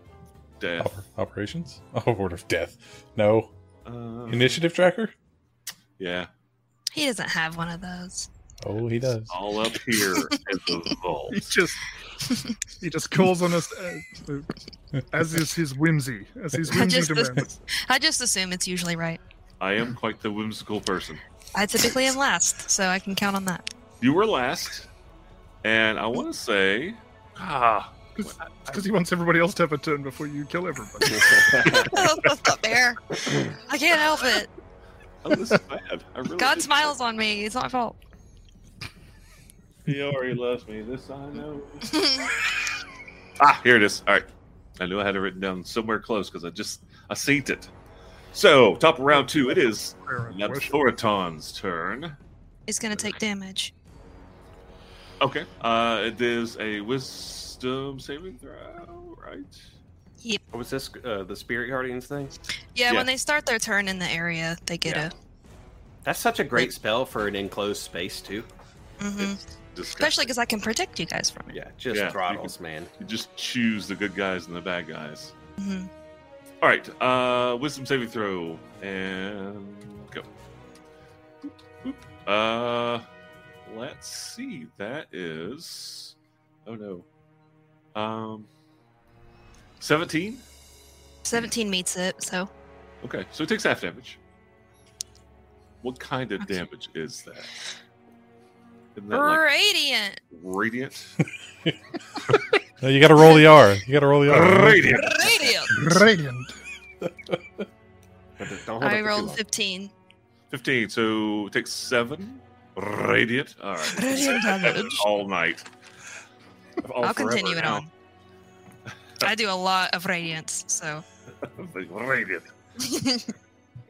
death. Oper- operations. Oh, word of death. No Uh, initiative tracker. Yeah, he doesn't have one of those. Oh, he does. all up here in the vault. He just he just calls on us uh, as is his whimsy, as his I whimsy just- demands. I just assume it's usually right. I am quite the whimsical person. I typically am last, so I can count on that. You were last, and I want to say, ah, Because he wants everybody else to have a turn before you kill everybody. Oh, that's not fair. I can't help it. oh, this is bad. I really God did- smiles on me. It's not my fault. He already loves me. This I know. Ah, here it is. All right. I knew I had it written down somewhere close because I just I seen it. So top of round two, it is Prayer and worship. Nabthoriton's turn. He's gonna take damage. Okay. Uh, it is a wisdom saving throw, right? What was this? Uh, the Spirit Guardians thing? Yeah, Yeah. when they start their turn in the area, they get Yeah. That's such a great spell for an enclosed space, too. a. hmm It's disgusting. Especially because I can protect you guys from it. Yeah, just Yeah, you throttles, man. you just choose the good guys and the bad guys. Mhm. All right. Uh, wisdom saving throw and go. Boop, boop. Uh, let's see. That is. Oh no. Um. Seventeen. 17 meets it, so Okay, so it takes half damage. What kind of Okay. damage is that? Isn't that like radiant. radiant? No, you got to roll the R. You got to roll the R. radiant. Radiant. Radiant. But Don't hold I it for too rolled long. 15. Fifteen. So it takes seven. Radiant. All right. Radiant damage. all night. All I'll forever continue it now. on. I do a lot of radiance, so Radiant. I